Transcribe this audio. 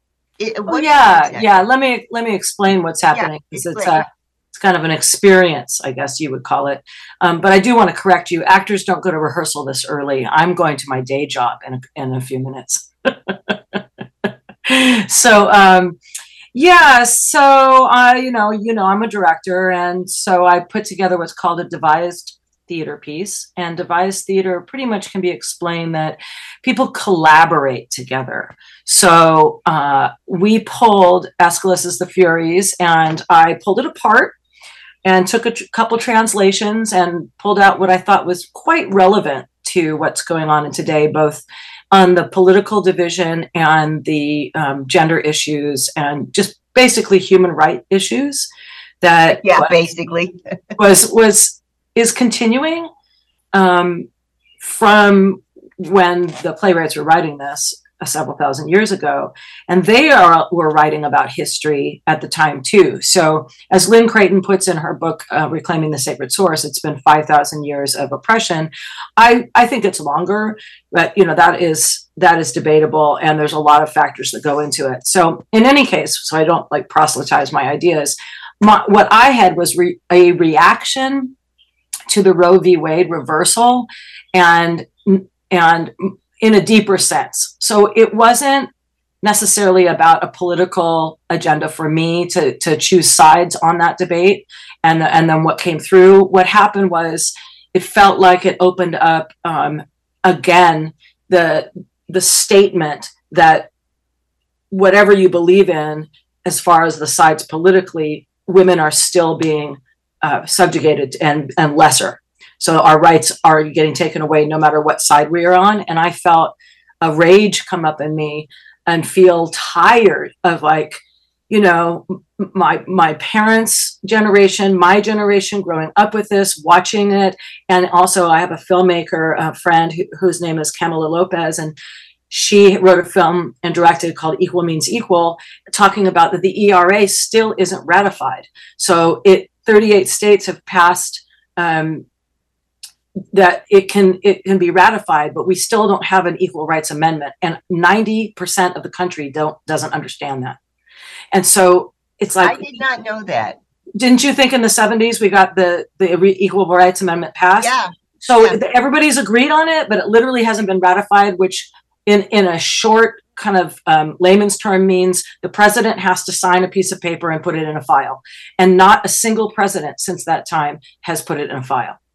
It, oh, yeah, yeah. Let me let me explain what's happening yeah, it's a kind of an experience, I guess you would call it. Um, but I do want to correct you. Actors don't go to rehearsal this early. I'm going to my day job in a, in a few minutes. so um, yeah, so I, you know, you know, I'm a director, and so I put together what's called a devised theater piece. And devised theater pretty much can be explained that people collaborate together. So uh, we pulled Aeschylus's The Furies, and I pulled it apart and took a tr- couple translations and pulled out what I thought was quite relevant to what's going on in today, both on the political division and the um, gender issues and just basically human right issues that yeah was, basically. was was is continuing um, from when the playwrights were writing this several thousand years ago, and they are were writing about history at the time too. So, as Lynn Creighton puts in her book uh, "Reclaiming the Sacred Source," it's been five thousand years of oppression. I I think it's longer, but you know that is that is debatable, and there's a lot of factors that go into it. So, in any case, so I don't like proselytize my ideas. My, what I had was re, a reaction to the Roe v. Wade reversal, and and in a deeper sense. So it wasn't necessarily about a political agenda for me to, to choose sides on that debate. And, and then what came through, what happened was it felt like it opened up um, again the, the statement that whatever you believe in, as far as the sides politically, women are still being uh, subjugated and, and lesser. So our rights are getting taken away no matter what side we are on. And I felt a rage come up in me and feel tired of like, you know, my my parents' generation, my generation, growing up with this, watching it, and also I have a filmmaker a friend who, whose name is Kamala Lopez, and she wrote a film and directed called Equal Means Equal, talking about that the ERA still isn't ratified. So it 38 states have passed um, that it can it can be ratified, but we still don't have an equal rights amendment, and ninety percent of the country don't doesn't understand that. And so it's like I did not know that. Didn't you think in the seventies we got the the equal rights amendment passed? Yeah. So Yeah. everybody's agreed on it, but it literally hasn't been ratified, which in in a short kind of um, layman's term means the president has to sign a piece of paper and put it in a file, and not a single president since that time has put it in a file.